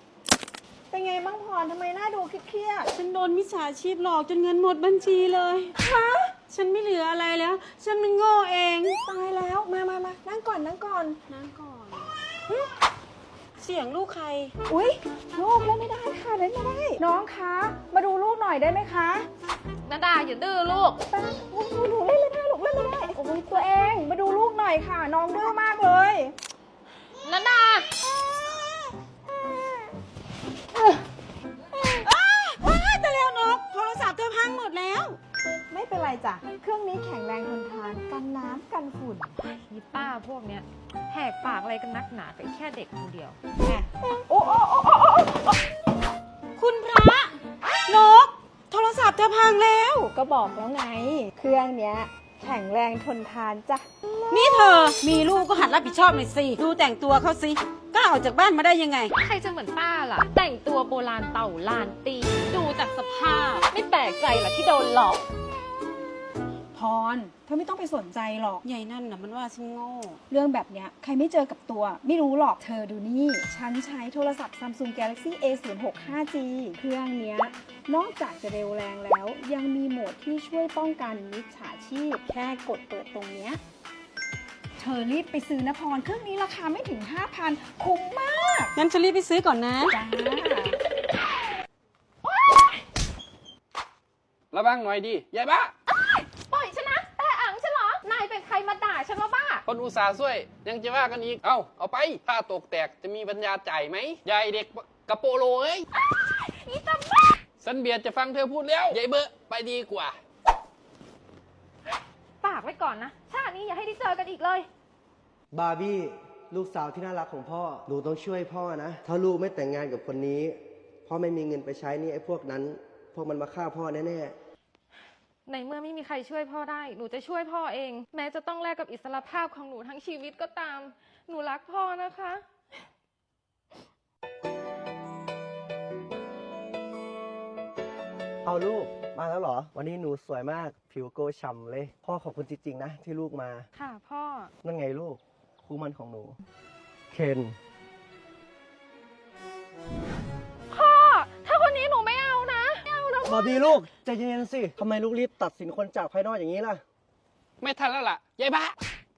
เป็นไงบ้างพรทำไมหน้าดูเครียดฉันโดนมิจฉาชีพหลอกจนเงินหมดบัญชีเลยฮะ ฉันไม่เหลืออะไรแล้ว ฉันมันโง่เองๆตายแล้วมามามานั่งก่อนนั่งก่อนนั่งก่อนหึเสียงลูกใคร อุ๊ยลูกเล่นไม่ได้ค่ะเล่นไม่ได้ น้องคะมาดูลูกหน่อยได้ไหมคะนาดาอย่าดื้อลูกป้าหนูหนูเล่นไม่ได้ลูกเล่นไม่ได้โอ้ยตัวเองมาดูลูกหน่อยค่ะ น้องดื้อมากเลยนาดาว้ายแต่แล้วนกโทรศัพท์เธอพังหมดแล้ว ไม่เป็นไรจ้ะ เครื่องนี้แข็งแรงทนทาน กันน้ำกันฝุ่นยีป้าพวกเนี้ยแหกปากอะไรกันนักหนาเป็นแค่เด็กคนเดียวโอ้โอ้โอ้โอ้โอ้โอ้คุณพระนกโทรศัพท์เธอพังแล้ว ก็บอกแล้วไง เครื่องเนี้ย แข็งแรงทนทานจ้ะ นี่เธอมีลูกก็หัดรับผิดชอบหน่อยสิดูแต่งตัวเขาสิกล้าออกจากบ้านมาได้ยังไง ใครจะเหมือนป้าล่ะ แต่งตัวโบราณเต่าลานตี ดูจากสภาพ ไม่แปลกใจล่ะที่โดนหลอก พร เธอไม่ต้องไปสนใจหรอก ใหญ่นั่นน่ะมันว่าฉันโง่ เรื่องแบบเนี้ยใครไม่เจอกับตัว ไม่รู้หรอกเธอดูนี่ ฉันใช้โทรศัพท์ Samsung Galaxy A06 5G เครื่องเนี้ยนอกจากจะเร็วแรงแล้ว ยังมีโหมดที่ช่วยป้องกันมิจฉาชีพ แค่กดเปิดตรงเนี้ยเธอรีบไปซื้อนะพร เครื่องนี้ราคาไม่ถึง 5,000 คุ้มมากงั้นฉันรีบไปซื้อก่อนนะ จ้าระวังหน่อยดิยายบ้า คนอุตส่าห์ช่วย ยังจะว่ากันอีก เอาเอาไป ถ้าตกแตกจะมีปัญญาจ่ายไหมยายเด็กกระโปโลเอ้ยอีตาบ้าสันเบียดจะฟังเธอพูดแล้วยายเบอร์ไปดีกว่า ปากไว้ก่อนนะ ชาตินี้อย่าให้ได้เจอกันอีกเลย บาร์บี้ลูกสาวที่น่ารักของพ่อ หนูต้องช่วยพ่อนะ ถ้าลูกไม่แต่งงานกับคนนี้ พ่อไม่มีเงินไปใช้หนี่ไอ้พวกนั้น พวกมันมาฆ่าพ่อแน่ๆ ในเมื่อไม่มีใครช่วยพ่อได้ หนูจะช่วยพ่อเอง แม้จะต้องแลกกับอิสรภาพของหนูทั้งชีวิตก็ตาม หนูรักพ่อนะคะเอาลูกมาแล้วเหรอ วันนี้หนูสวยมากผิวโกฉ่ำเลย พ่อขอบคุณจริงๆนะที่ลูกมา ค่ะพ่อ นั่นไงลูกคู่มันของหนู เคน บาร์บี้ลูกใจเย็นๆสิทำไมลูกรีบตัดสินคนจากภายนอกอย่างนี้ล่ะ ไม่ทันแล้วล่ะยายบ้า